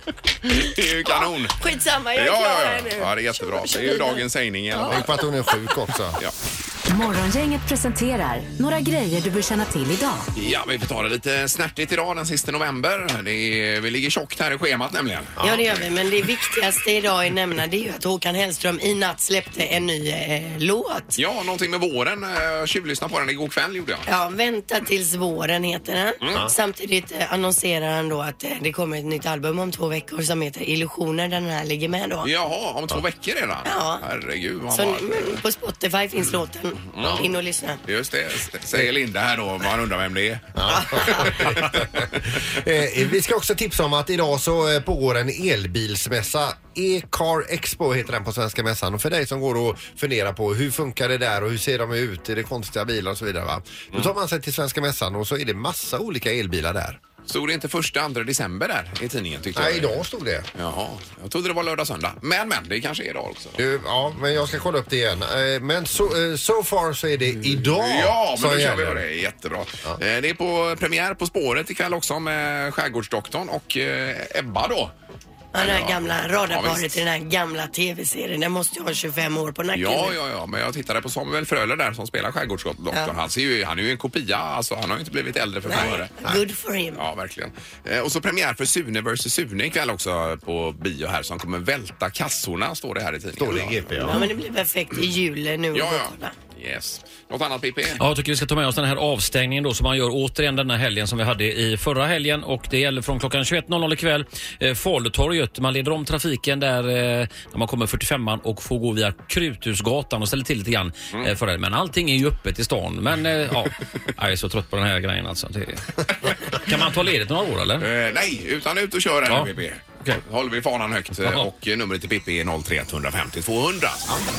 det är ju kanon. Skitsamma, jag Ja, är klar ja, här ja. nu. ja, det är jättebra. Det är ju dagens sägning i alla fall. tänk på att hon är sjuk också. Ja. Morgongänget presenterar några grejer du bör känna till idag. ja, vi får ta det lite snärtigt idag den sista november. Det är, vi ligger tjockt här i schemat nämligen. Ja, det gör vi. Men det viktigaste idag är nämna det är ju att Håkan Hellström i natt släppte en ny eh, låt. Ja, någonting med våren. Eh, Jag tjuvlyssnade på den igår kväll gjorde jag. Ja, Vänta tills våren heter den. Mm. Samtidigt eh, annonserar han då att eh, det kommer ett nytt album om två veckor som heter Illusioner. Den här ligger med då. Jaha, om två veckor redan? Ja. Herregud, vad Mm. Så var... nu- på Spotify finns låten. In och lyssna. Just det, s- säger Linda här då. Man undrar vem det är. Eh, vi ska också tipsa om att idag så eh, pågår en elbilsmässa. E-car Expo heter den på Svenska Mässan. Och för dig som går och funderar på hur funkar det där och hur ser de Mm. ut? Är det konstiga bilar och så vidare va? Då tar man sig till Svenska Mässan och så är det massa olika elbilar där. Stod det inte första, andra december där i tidningen tyckte Nej, jag? idag stod det. Jaha, jag trodde det var lördag, söndag. Men, men, det kanske är idag också. Du, ja, men jag ska kolla upp det igen. Eh, Men so, eh, so far så är det idag Ja, men som då kör vi gäller. på det. Jättebra. Eh, Det är på premiär På spåret ikväll också med Skärgårdsdoktorn och eh, Ebba då. Ja, den Ja. här gamla Ja, radarparet visst. i den här gamla tv-serien. Den måste ju ha 25 år på nacken. Ja, ja, ja, men jag tittade på Samuel Fröler där som spelar Skärgårdsdoktorn. Ja. Han, ser ju, han är ju en kopia, alltså han har ju inte blivit äldre för fem Nej, öre. good for him. Ja, verkligen. Eh, Och så premiär för Sune vs Sune ikväll också på bio här som kommer välta kassorna, står det här i tidningen. Står det i GP, Ja, ja. men det blir perfekt i julen nu. Ja, att ja. kolla. Yes. Något annat Pippi? Ja, jag tycker vi ska ta med oss den här avstängningen då som man gör återigen denna helgen som vi hade i förra helgen och det gäller från klockan 21.00 ikväll. Eh, Falutorget, man leder om trafiken där eh, när man kommer 45an och får gå via Kruthusgatan och ställer till lite grann eh, för det. Men allting är ju öppet i stan. Men eh, ja, jag är så trött på den här grejen alltså. Det... Kan man ta ledigt några år eller? Eh, nej, utan ut och kör här Ja. nu Pippi. Okej. Håller vi fanan högt eh, Jaha. och eh, numret till Pippi är 031 150 200.